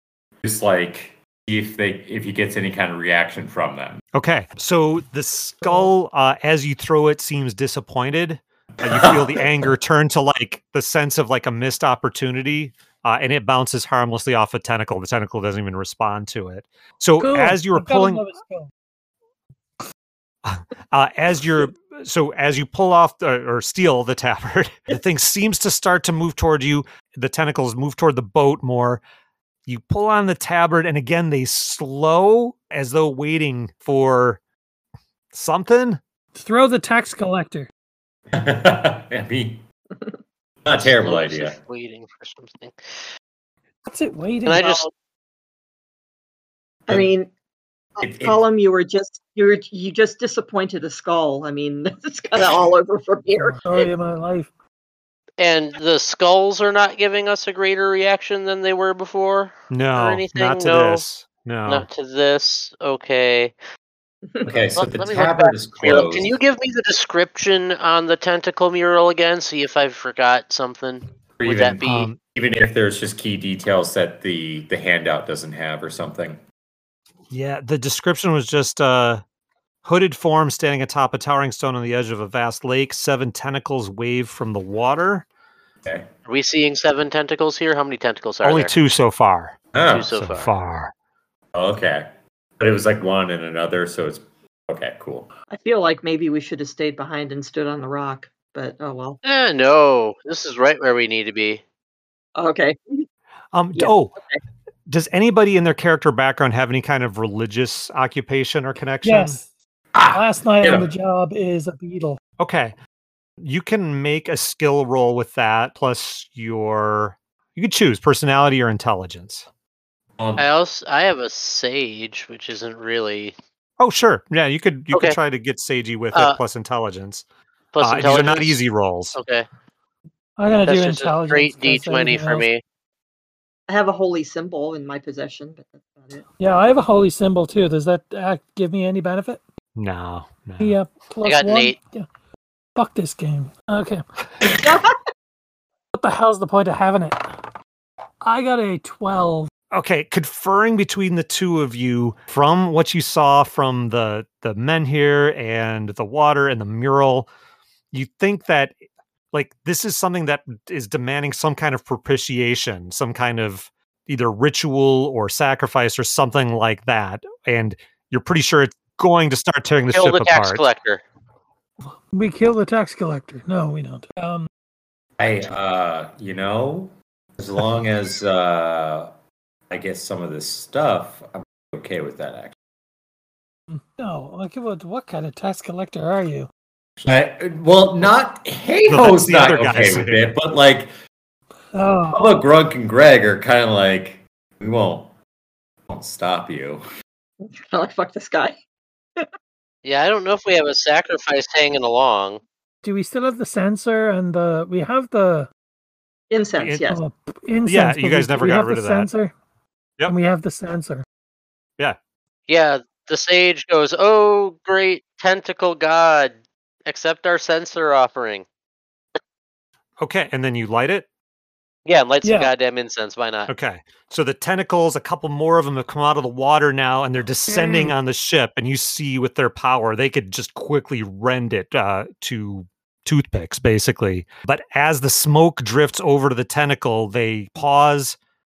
just like see if they if he gets any kind of reaction from them. Okay, so the skull, uh, as you throw it, seems disappointed. Uh, you feel the anger turn to like the sense of like a missed opportunity, uh, and it bounces harmlessly off a tentacle. The tentacle doesn't even respond to it. So cool. Oh, as you were I've got pulling, another skull. uh, as you're so as you pull off the, or steal the tabard, the thing seems to start to move toward you. The tentacles move toward the boat more. You pull on the tabard, and again they slow as though waiting for something. Throw the tax collector. I mean, not a terrible I was idea. just Waiting for something. What's it waiting? Can I just? I mean, It- it- Column, you were just you were you just disappointed the skull. I mean, it's kind of all over from here. Story of Oh, my life. And the skulls are not giving us a greater reaction than they were before. No, anything? not to No. this. No. Not to this. Okay. Okay, so Let- the let me look tabard is Well, closed. Can you give me the description on the tentacle mural again? See if I forgot something. Or Would even, that be? Um, even if there's just key details that the the handout doesn't have or something? yeah, the description was just uh, hooded form standing atop a towering stone on the edge of a vast lake. Seven tentacles wave from the water. Okay. Are we seeing seven tentacles here? How many tentacles are Only there? two so far. Oh, Two so far. okay. But it was like one and another, so it's okay. Cool. I feel like maybe we should have stayed behind and stood on the rock. But oh well. Eh, no. This is right where we need to be. Okay. Um. d- Yeah, Oh, does anybody in their character background have any kind of religious occupation or connection? Yes. Ah, Last night get on the him. job is a beetle. Okay. You can make a skill roll with that, plus your. You could choose personality or intelligence. um, I also I have a sage, which isn't really Oh, sure. Yeah, you could. You Okay. could try to get Sagey with Uh, it plus intelligence. plus Uh, these are intelligence. Oh. not easy rolls. Okay, I'm gonna that's do just a intelligence. straight D 'cause twenty everything for else- me. I have a holy symbol in my possession, but that's about it. Yeah, I have a holy symbol too. Does that act give me any benefit? No, no. Yeah, plus got an one. eight. Yeah. Fuck this game. Okay. what the hell's the point of having it? I got a twelve. Okay, conferring between the two of you from what you saw from the the men here and the water and the mural, you think that like this is something that is demanding some kind of propitiation, some kind of either ritual or sacrifice or something like that, and you're pretty sure it's going to start tearing the Kill ship the tax apart. collector. We kill the tax collector. No, we don't. Um, I uh, you know, as long as uh, I get some of this stuff, I'm okay with that. Actually. no. Like, what, what kind of tax collector are you? I, well, not hey No, that's ho's the not other okay guys. with it, but like Oh, Bubba, Grunk, and Greg are kind of like, we won't, won't stop you. Kinda like fuck this guy. Yeah, I don't know if we have a sacrifice hanging along. do we still have the sensor and the? We have the Incense, It- yes. uh, incense. Yeah, but you guys we, never we got have rid the of that. sensor, Yep. And we have the sensor. Yeah, the sage goes, "Oh, great tentacle god, accept our censor offering." Okay, and then you light it. Yeah, and light some Yeah. goddamn incense. Why not? Okay. So the tentacles, a couple more of them have come out of the water now and they're descending on the ship. And you see with their power, they could just quickly rend it uh, to toothpicks, basically. But as the smoke drifts over to the tentacle, they pause,